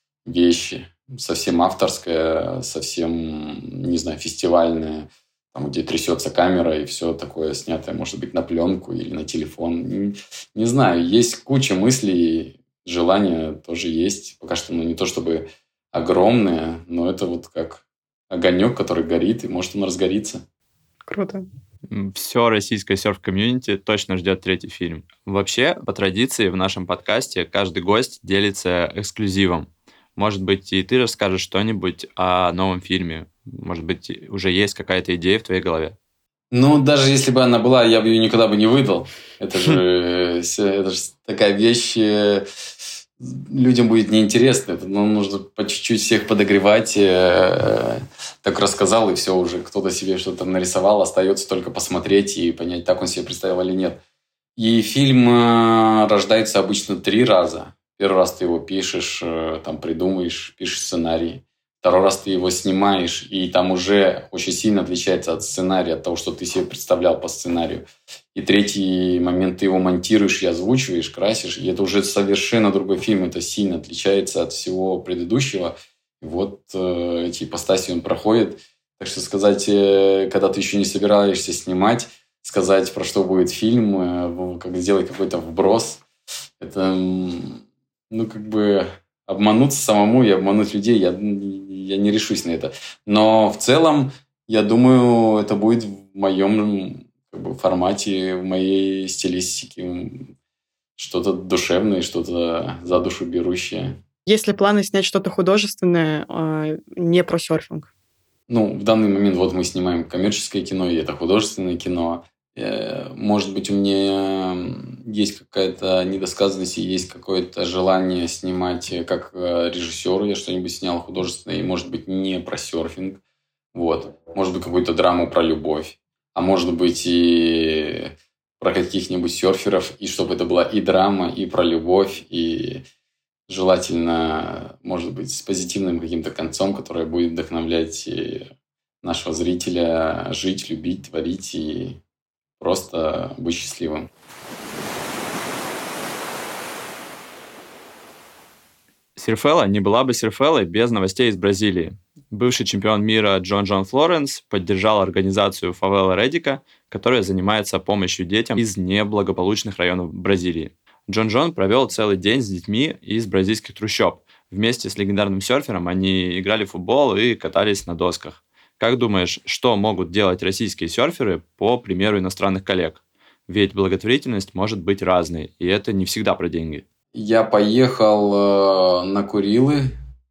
вещи, совсем авторская, совсем, не знаю, фестивальная, там, где трясется камера и все такое снятое, может быть, на пленку или на телефон. Не, не знаю, есть куча мыслей, желания тоже есть. Пока что, ну, не то чтобы огромное, но это вот как огонек, который горит, и может он разгорится. Круто. Все российское серф-комьюнити точно ждет третий фильм. Вообще, по традиции, в нашем подкасте каждый гость делится эксклюзивом. Может быть, и ты расскажешь что-нибудь о новом фильме. Может быть, уже есть какая-то идея в твоей голове. Ну, даже если бы она была, я бы ее никогда бы не выдал. Это же, это же такая вещь, э, людям будет неинтересно. Ну, нужно по чуть-чуть всех подогревать. Э, так рассказал, и все, уже кто-то себе что-то нарисовал. Остается только посмотреть и понять, так он себе представил или нет. И фильм э, рождается обычно три раза. Первый раз ты его пишешь, э, там придумаешь, пишешь сценарий. Второй раз ты его снимаешь, и там уже очень сильно отличается от сценария, от того, что ты себе представлял по сценарию. И третий момент ты его монтируешь и озвучиваешь, красишь, и это уже совершенно другой фильм, это сильно отличается от всего предыдущего. Вот э, эти ипостаси он проходит. Так что сказать, э, когда ты еще не собираешься снимать, сказать, про что будет фильм, э, как сделать какой-то вброс, это ну, как бы обмануться самому и обмануть людей, я, я не решусь на это. Но в целом, я думаю, это будет в моем как бы, формате, в моей стилистике что-то душевное, что-то за душу берущее. Есть ли планы снять что-то художественное, а, не про серфинг? Ну, в данный момент вот мы снимаем коммерческое кино, и это художественное кино. Э, может быть, у меня есть какая-то недосказанность и есть какое-то желание снимать э, как э, режиссер. Я что-нибудь снял художественное, и, может быть, не про серфинг. Вот. Может быть, какую-то драму про любовь. А может быть, и про каких-нибудь серферов, и чтобы это была и драма, и про любовь, и желательно, может быть, с позитивным каким-то концом, которое будет вдохновлять нашего зрителя жить, любить, творить и просто быть счастливым. Серфелла не была бы Серфеллой без новостей из Бразилии. Бывший чемпион мира Джон Джон Флоренс поддержал организацию Фавела Редика, которая занимается помощью детям из неблагополучных районов Бразилии. Джон Джон провел целый день с детьми из бразильских трущоб. Вместе с легендарным серфером они играли в футбол и катались на досках. Как думаешь, что могут делать российские серферы по примеру иностранных коллег? Ведь благотворительность может быть разной, и это не всегда про деньги. Я поехал э, на Курилы,